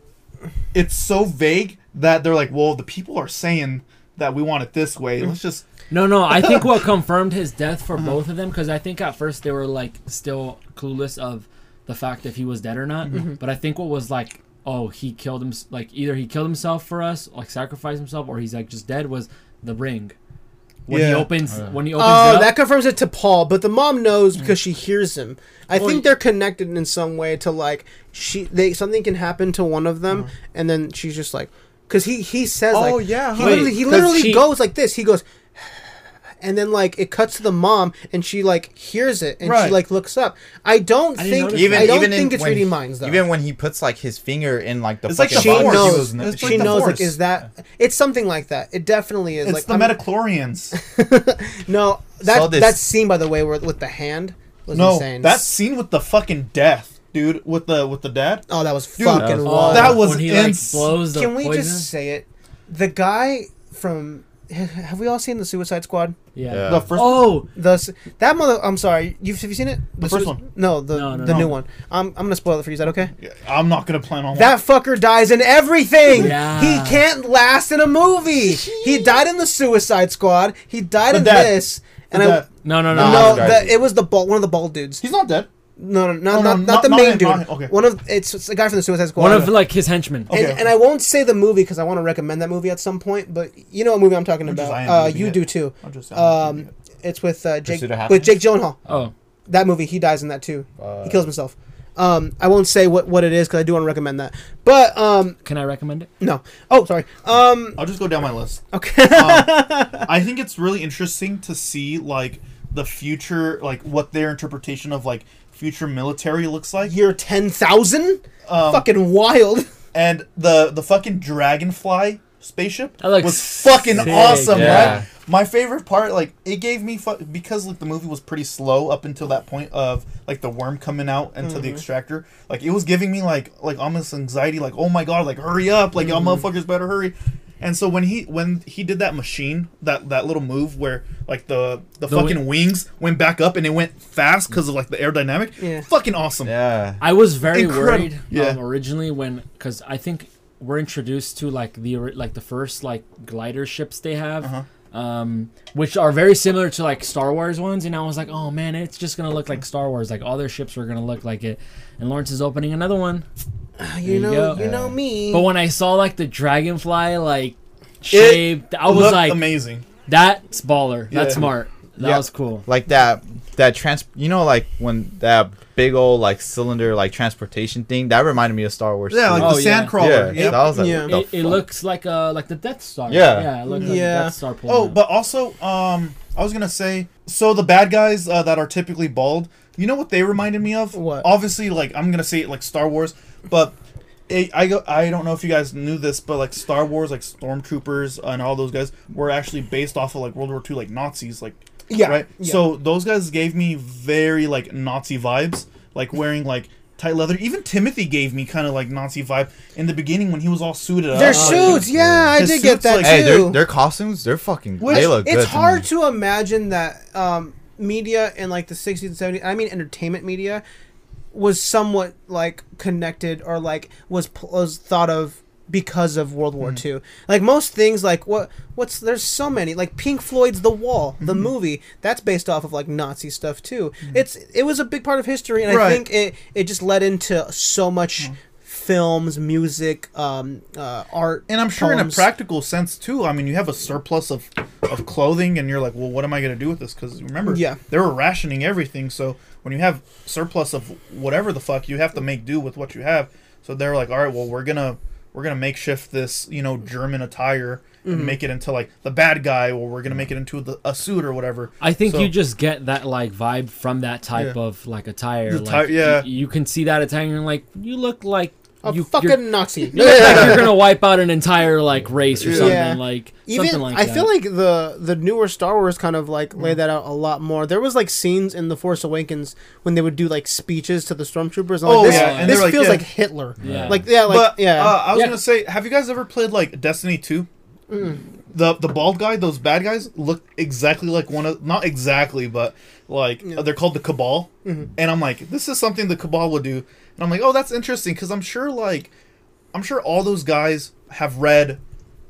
it's so vague that they're like, well, the people are saying that we want it this way. Let's just No, no. I think what confirmed his death for Uh-huh. both of them, because I think at first they were like still clueless of the fact if he was dead or not. Mm-hmm. But I think what was like, oh, he killed him. Like either he killed himself for us, like sacrificed himself, or he's like just dead. Was the ring when he Yeah. opens when he opens it Oh, up? that confirms it to Paul, but the mom knows because she hears him. I Well, think they're connected in some way to like she they something can happen to one of them, and then she's just like, because he he says Oh, like, yeah, he huh? literally, Wait, he 'cause literally she- goes like this. He goes. And then like it cuts to the mom, and she like hears it, and she Right. like looks up. I don't didn't think notice even I don't even think in it's when- reading minds though. Even when he puts like his finger in like the It's like fucking the she box, Force. he knows. was n- It's she like the knows. Like, Force. is that? It's something like that. It definitely is. it's like the I'm- Metachlorians. No, that Saw this- that scene by the way, where, with the hand was no, insane. that scene with the fucking death, dude, with the with the dad. oh, that was Dude, fucking that was- wild. that was when he ins- like blows the Can we poison. just say it? The guy from have we all seen the Suicide Squad? yeah. Yeah. The first. Oh, The s- that mother. I'm sorry. You've have you seen it? The, first Sui- one. No, the No, no, the no. new one. I'm I'm gonna spoil it for you. Is that okay? I'm not gonna plan on That fucker dies in everything. Yeah. He can't last in a movie. he died in the Suicide Squad. He died The in dad. this. The And I, dad. no, no, no. Nah, no, the guy- the, it was the bald, one of the bald dudes. He's not dead. No, no, not, Oh, not, no, not not- the not main him, dude. not him, okay. One of it's, it's the guy from the Suicide Squad. One of like his henchmen. Okay, and, okay. and I won't say the movie because I want to recommend that movie at some point. But you know what movie I'm talking just about. IMDb Uh, you it. do too. I'll just- Um, it's with uh, Jake Pursuit of with Happiness? Jake Gyllenhaal. Oh, That movie, he dies in that too. he Uh, kills himself. Um, I won't say what, what it is because I do want to recommend that. But um, can I recommend it? no. Oh, sorry. Um, I'll just go down my list. okay. I think it's really interesting to see like the future, like what their interpretation of like future military looks like, Year ten thousand. Um, Fucking wild. and the the fucking dragonfly spaceship That looks was fucking sick, awesome, yeah. right? My favorite part, like it gave me fu- because like the movie was pretty slow up until that point of like the worm coming out into the extractor. Like it was giving me like like almost anxiety, like oh my god, like hurry up, like y'all motherfuckers better hurry. And so when he when he did that machine that that little move where like the the, The fucking wings went back up and it went fast because of like the aerodynamic, Yeah. fucking awesome. Yeah. I was very Incredible. worried Yeah. um, originally when because I think we're introduced to like the ori- like the first like glider ships they have, Uh-huh. um, which are very similar to like Star Wars ones, and I was like, oh man, it's just gonna look like Star Wars. Like all their ships are gonna look like it, and Lawrence is opening another one. you There you know, go. you know me. But when I saw like the dragonfly like shape, I was Looked like, amazing. that's baller. That's Yeah. smart. That Yeah. was cool. like that that trans you know like when that big old like cylinder like transportation thing. That reminded me of Star Wars. Yeah, too. like Oh, the yeah. yeah. sandcrawler. Yeah. so I was like, Yeah. what the It, it fuck? looks like a like the Death Star. Yeah. yeah, it looks like Yeah. a Death Star. pulling Oh, out. but also, um, I was gonna say, so the bad guys uh, that are typically bald, you know what they reminded me of? What? Obviously, like I'm gonna say it like Star Wars, but it, I go, I don't know if you guys knew this, but like Star Wars, like stormtroopers and all those guys were actually based off of like World War II, like Nazis, like Yeah, right. yeah. So those guys gave me very like Nazi vibes, like wearing like. Tight leather. Even Timothy gave me kind of like Nazi vibe in the beginning when he was all suited up. Their Like, Oh, suits, yeah, I His did get suits, that like- Hey, too. their, their costumes, they're fucking. Which- they look good. it's to hard me. to imagine that um, media in like the 60s and 70s i mean entertainment media was somewhat like connected or like was, pl- was thought of because of world war ii like most things like what what's there's so many like pink floyd's the wall the movie that's based off of like nazi stuff too it's it was a big part of history and i Right. think it it just led into so much films music um uh art and I'm sure in a poems. practical sense too. I mean, you have a surplus of of clothing, and you're like, well, what am I going to do with this? Because remember, Yeah. they were rationing everything. So when you have surplus of whatever the fuck, you have to make do with what you have. So they're like, all right, well, we're gonna we're gonna makeshift this, you know, German attire Mm-hmm. and make it into like the bad guy, or we're gonna make it into the, a suit or whatever. I think So- you just get that like vibe from that type Yeah. of like attire. The like, ti- yeah. you, you can see that attire, and you're like, you look like a you you're, fucking nazi you look like you're gonna wipe out an entire like race or Yeah. something Yeah. like even something like I that. Mm. feel like the the newer Star Wars kind of like lay that out a lot more. There was like scenes in the Force Awakens when they would do like speeches to the stormtroopers. and I'm Oh, like, this, yeah, and this they're like, feels yeah. like Hitler. Yeah. Like yeah, like but yeah. uh, I was Yeah. gonna say, have you guys ever played like Destiny Two? Mm. The the bald guy, those bad guys look exactly like one of not exactly, but like uh, they're called the Cabal, Mm-hmm. and I'm like, this is something the Cabal would do, and I'm like, oh, that's interesting because I'm sure like, I'm sure all those guys have read